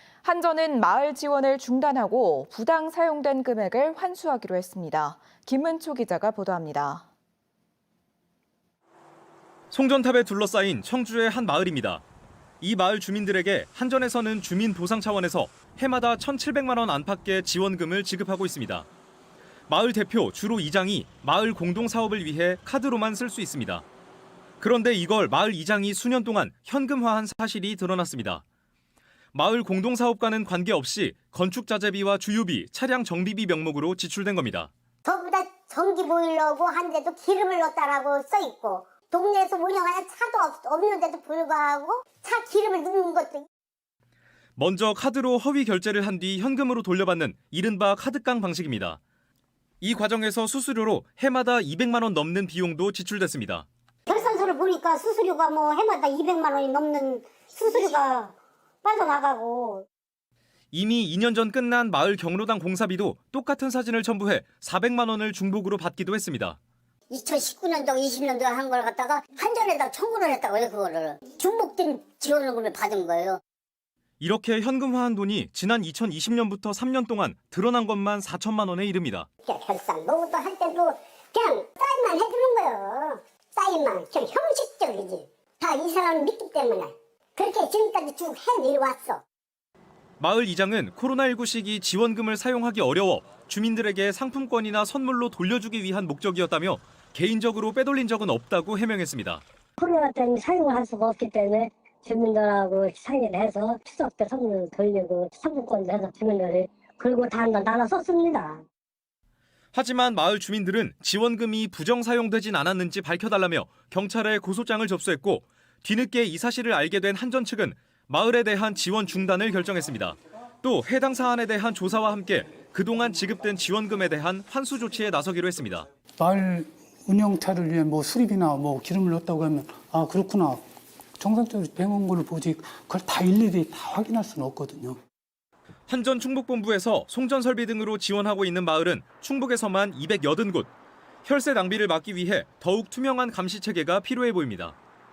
한전은 마을 지원을 중단하고 부당 사용된 금액을 환수하기로 했습니다. 김은초 기자가 보도합니다. 송전탑에 둘러싸인 청주의 한 마을입니다. 이 마을 주민들에게 한전에서는 주민 보상 차원에서 해마다 1,700만 원 안팎의 지원금을 지급하고 있습니다. 마을 대표 주로 이장이 마을 공동 사업을 위해 카드로만 쓸 수 있습니다. 그런데 이걸 마을 이장이 수년 동안 현금화한 사실이 드러났습니다. 마을 공동 사업과는 관계없이 건축 자재비와 주유비, 차량 정비비 명목으로 지출된 겁니다. 저보다 전기 보일러고 한데도 기름을 넣었다라고 써 있고 동네에서 운영하는 차도 없, 없는데도 불구하고 차 기름을 넣는 것도 먼저 카드로 허위 결제를 한 뒤 현금으로 돌려받는 이른바 카드깡 방식입니다. 이 과정에서 수수료로 해마다 200만 원 넘는 비용도 지출됐습니다. 결산서를 보니까 수수료가 뭐 해마다 200만 원이 넘는 수수료가 빠져나가고 이미 2년 전 끝난 마을 경로당 공사비도 똑같은 사진을 첨부해 400만 원을 중복으로 받기도 했습니다. 2019년도 20년도에 한걸 갖다가 한전에다 청구를 했다고요 그거를. 중복된 지원금을 받은 거예요. 이렇게 현금화한 돈이 지난 2020년부터 3년 동안 드러난 것만 4천만 원에 이릅니다. 결산. 노후도 할 때도 그냥 사인만 해주는 거예요. 사인만. 그냥 형식적이지. 다 이 사람을 믿기 때문에. 그렇게 지금까지 쭉 해내려왔어 마을 이장은 코로나19 시기 지원금을 사용하기 어려워 주민들에게 상품권이나 선물로 돌려주기 위한 목적이었다며 개인적으로 빼돌린 적은 없다고 해명했습니다. 코로나 때문에 사용을 할 수가 없기 때문에 주민들하고 상의를 해서 추석 때 선물 돌리고 상품권도 해서 주민들이 그리고 다 나눠 썼습니다. 하지만 마을 주민들은 지원금이 부정 사용되진 않았는지 밝혀달라며 경찰에 고소장을 접수했고 뒤늦게 이 사실을 알게 된 한전 측은 마을에 대한 지원 중단을 결정했습니다. 또 해당 사안에 대한 조사와 함께 그동안 지급된 지원금에 대한 환수 조치에 나서기로 했습니다. 마을 운영차를 위해 뭐 수리비나 뭐 기름을 넣었다고 하면 아 그렇구나 정상적으로 배운 걸 보지 그걸 다 일일이 다 확인할 수는 없거든요. 한전 충북본부에서 송전 설비 등으로 지원하고 있는 마을은 충북에서만 280곳. 혈세 낭비를 막기 위해 더욱 투명한 감시 체계가 필요해 보입니다.